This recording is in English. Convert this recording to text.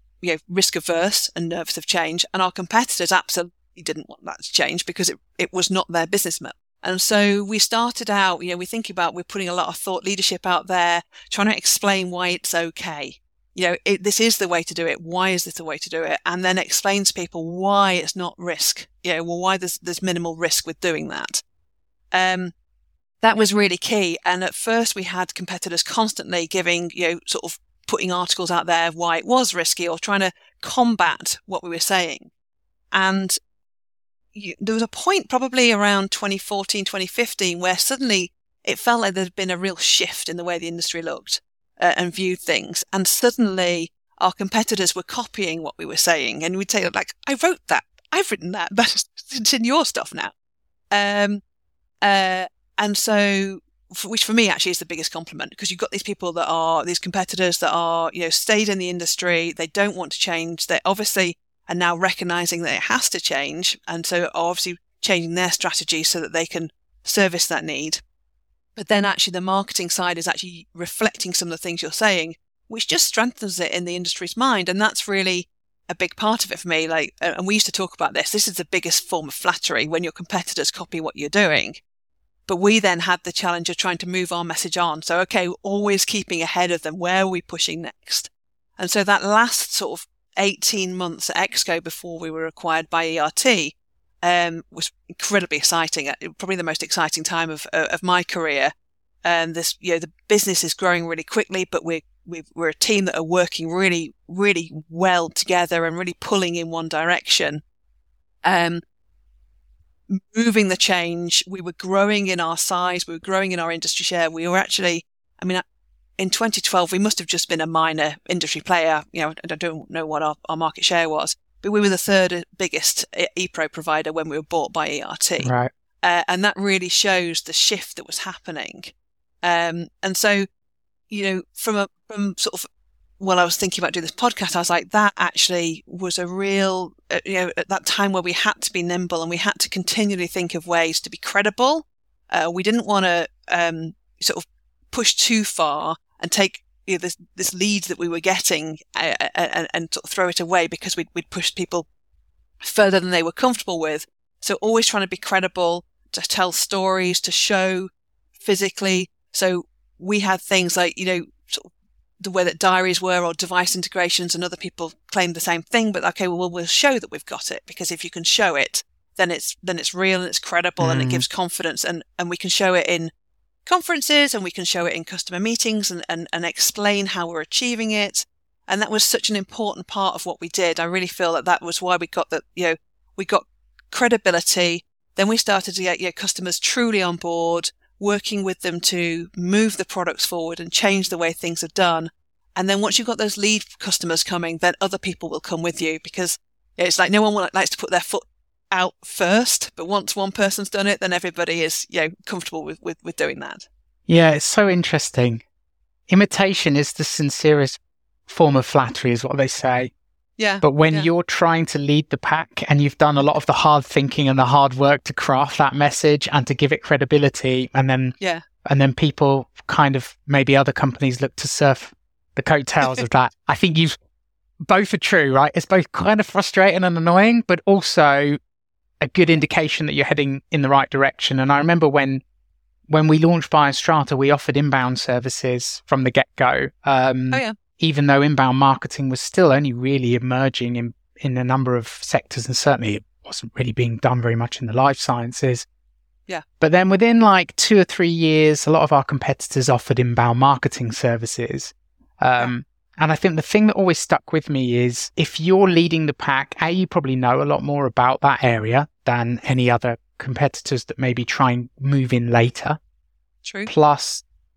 you know, risk averse and nervous of change, and our competitors absolutely didn't want that to change because it, it was not their business model. And so we started out, you know, we think about, we're putting a lot of thought leadership out there, trying to explain why it's okay. You know, it, this is the way to do it. Why is this the way to do it? And then explain to people why it's not risk. You know, well, why there's, there's minimal risk with doing that. Um, that was really key. And at first we had competitors constantly giving, you know, sort of putting articles out there why it was risky or trying to combat what we were saying. And you, there was a point probably around 2014, 2015 where suddenly it felt like there'd been a real shift in the way the industry looked uh, and viewed things. And suddenly our competitors were copying what we were saying. And we'd say, like, I wrote that. I've written that, but it's in your stuff now. Um, uh, and so, which for me actually is the biggest compliment because you've got these people that are, these competitors that are, you know, stayed in the industry. They don't want to change. They're obviously and now recognizing that it has to change. And so obviously changing their strategy so that they can service that need. But then actually the marketing side is actually reflecting some of the things you're saying. which just strengthens it in the industry's mind. And that's really a big part of it for me. Like, uh, and we used to talk about this. This is the biggest form of flattery when your competitors copy what you're doing. But we then had the challenge of trying to move our message on. So, okay, always keeping ahead of them. Where are we pushing next? And so that last sort of 18 months at Exco before we were acquired by ERT um, was incredibly exciting. Uh, probably the most exciting time of, uh, of my career. And this, you know, the business is growing really quickly, but we're we are a team that are working really, really well together and really pulling in one direction. Um, moving the change. We were growing in our size. We were growing in our industry share. We were actually, I mean, in 2012, we must have just been a minor industry player. You know, I don't know what our, our market share was, but we were the third biggest ePro provider when we were bought by ERT. Right. Uh, and that really shows the shift that was happening. Um, and so you know, from a from sort of while I was thinking about doing this podcast, I was like, that actually was a real, uh, you know, at that time where we had to be nimble and we had to continually think of ways to be credible. Uh, we didn't want to um, sort of push too far and take you know, this this lead that we were getting uh, uh and, and sort of throw it away because we'd, we'd pushed people further than they were comfortable with. So always trying to be credible, to tell stories, to show physically. So we had things like, you know, sort of the way that diaries were or device integrations and other people claimed the same thing, but okay, well, we'll show that we've got it because if you can show it, then it's, then it's real and it's credible mm. and it mm. gives confidence and, and we can show it in conferences and we can show it in customer meetings and, and, and explain how we're achieving it. And that was such an important part of what we did. I really feel that that was why we got that, you know, we got credibility. Then we started to get you know, customers truly on board working with them to move the products forward and change the way things are done. And then once you've got those lead customers coming, then other people will come with you because it's like no one likes to put their foot out first, but once one person's done it, then everybody is, you know, comfortable with, with, with doing that. Yeah, it's so interesting. Imitation is the sincerest form of flattery, is what they say. Yeah. But when yeah. you're trying to lead the pack and you've done a lot of the hard thinking and the hard work to craft that message and to give it credibility, and then yeah, and then people kind of maybe other companies look to surf the coattails of that. I think you've both are true, right? It's both kind of frustrating and annoying, but also a good indication that you're heading in the right direction. And I remember when when we launched Biostrata, we offered inbound services from the get go. Um, oh yeah even though inbound marketing was still only really emerging in, in a number of sectors, and certainly it wasn't really being done very much in the life sciences. Yeah. But then within like two or three years, a lot of our competitors offered inbound marketing services. Um, yeah. And I think the thing that always stuck with me is if you're leading the pack, A, you probably know a lot more about that area than any other competitors that maybe try and move in later. True. Plus,